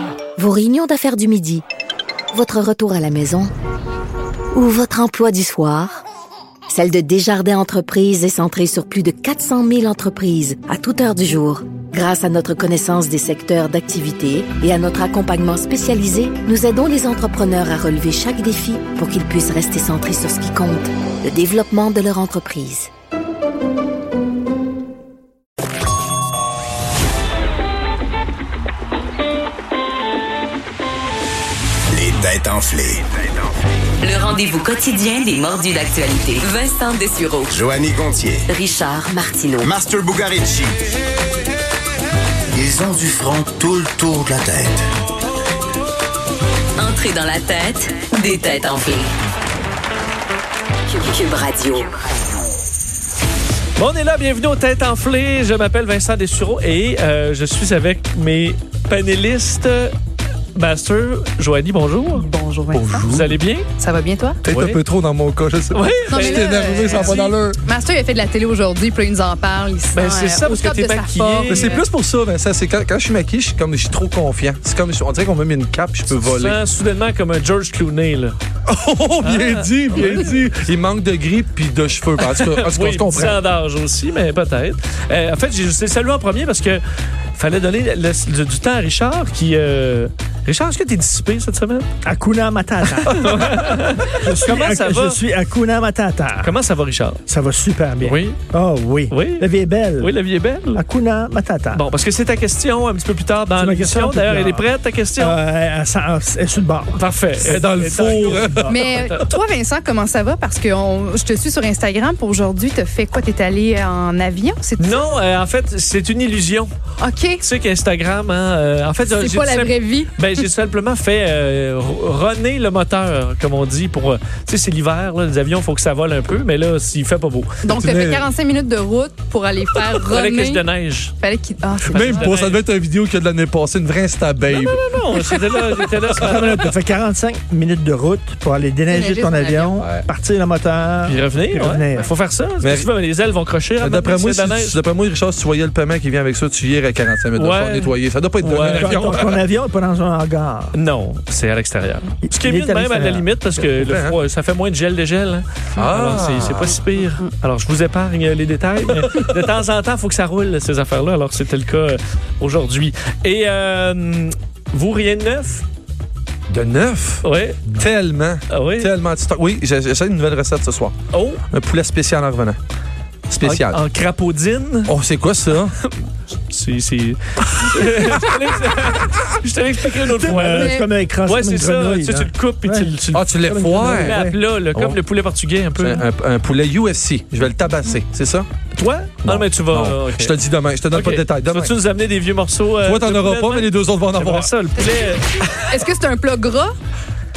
vos réunions d'affaires du midi, votre retour à la maison ou votre emploi du soir, celle de Desjardins Entreprises est centrée sur plus de 400 000 entreprises à toute heure du jour. Grâce à notre connaissance des secteurs d'activité et à notre accompagnement spécialisé, nous aidons les entrepreneurs à relever chaque défi pour qu'ils puissent rester centrés sur ce qui compte, le développement de leur entreprise. Les têtes enflées. Le rendez-vous quotidien des mordus d'actualité. Vincent Dessureau. Joanny Gontier. Richard Martineau. Master Bugarici. Ils ont du front tout le tour de la tête. Entrée dans la tête des têtes enflées. Cube- Cube Radio. On est là, bienvenue aux Têtes Enflées. Je m'appelle Vincent Dessureau et euh, je suis avec mes panélistes. Master, Joanie, bonjour. Bonjour Vincent. Vous allez bien? Ça va bien toi? Peut-être Oui. un peu trop dans mon cas, je sais pas. Oui, Non, mais J'étais là, énervé, ça euh, va pas dans l'heure. Master, il a fait de la télé aujourd'hui, puis là, il nous en parle. Il se Ben, sent, euh, c'est ça, au parce que top t'es Ben, de sa maquillé. forme. Mais c'est plus pour ça, Vincent. C'est quand, quand je suis maquillé, je suis comme je suis trop confiant. C'est comme on dirait qu'on m'a mis une cape, je peux tu te voler. sens soudainement comme un George Clooney. Là. Oh, bien Ah. dit, bien dit. Il manque de grippe puis de cheveux. En tout cas, en tout cas, on oui, se comprend. sans d'âge aussi, mais peut-être. Euh, en fait, j'ai juste salué en premier parce que fallait donner le- le- du temps à Richard qui... euh, Richard, est-ce que t'es dissipé cette semaine? Akuna Matata. je suis, Comment ça Ak- va? Je suis Akuna Matata. Comment ça va, Richard? Ça va super bien. Oui. Oh oui. Oui. La vie est belle. Oui, la vie est belle. Akuna Matata. Bon, parce que c'est ta question un petit peu plus tard dans C'est ma l'émission. question un peu plus D'ailleurs, elle est tard. prête, ta question? Euh, elle, s'en- elle est sur le bord. Parfait. Euh, Elle est dans le Elle est four. Mais euh, toi, Vincent, comment ça va? Parce que on- je te suis sur Instagram pour aujourd'hui. T'as fait quoi? T'es allé en avion? C'est Non, euh, en fait, c'est une illusion. OK. Tu sais qu'Instagram, hein, euh, en fait, j'ai- C'est j'ai pas tout la simple- vraie vie. Ben, j'ai simplement fait euh, runner le moteur, comme on dit, pour. euh, Tu sais, c'est l'hiver, là, les avions, faut que ça vole un peu, mais là, s'il fait pas beau. Donc, Tu t'as fait mets- 45 minutes de route pour aller faire Fallait que je runner. déneige. Fallait qu'il. Ah, c'est Même bon. pas, ça devait être une vidéo que de l'année passée, une vraie Insta-babe. Non, j'étais là, j'étais là ce matin. Tu as fait 45 minutes de route pour aller déneiger Déneiger ton ton avion, avion. Ouais. partir le moteur. Puis revenir, Puis revenir. Il faut faire ça. parce que Mais- souvent, les ailes vont crocher. à un moment D'après donné, moi, c'est de la si- neige. si- d'après moi, Richard, si tu voyais le paiement qui vient avec ça, tu y irais à 45 minutes Ouais. pour nettoyer. Ça doit pas être Ouais. un Ton, avion. ton- ton avion n'est pas dans un hangar. Non, c'est à l'extérieur. Ce qui est Il mieux de à même à la l'extérieur. limite parce que le Hein? froid, ça fait moins de gel de gel. hein. Ah. Alors c'est- c'est pas si pire. Alors je vous épargne les détails, mais de temps en temps, il faut que ça roule ces affaires-là. Alors c'était le cas euh, aujourd'hui. Et euh, vous rien de neuf De neuf? Oui. Tellement. Ah oui. Tellement de stock. Oui, j'ai- j'essaie une nouvelle recette ce soir. Oh. Un poulet spécial en revenant. Spécial. En, en crapaudine. Oh, c'est quoi ça? C'est c'est. Je te l'ex- je te l'expliquerai une autre fois. Euh, Mais- C'est comme un écran Ouais, sur c'est une ça. Tu, grenouille. hein. sais, tu là. le coupes et tu, le- tu le Ah, tu l'es Comme une foire? nouvelle. mets à ouais. plat, là, comme Oh. le poulet portugais un peu. C'est un, un poulet UFC. Je vais le tabasser, c'est ça? Toi? Non, mais tu vas. ah, euh, Non. ok. Je te dis demain. Je te donne Ok. pas de détails. Demain. Vas-tu nous amener des vieux morceaux? euh, Toi, t'en de auras poulet pas, demain? mais les deux autres vont en J'aimerais avoir. ça, le poulet. euh, Est-ce que c'est un plat gras?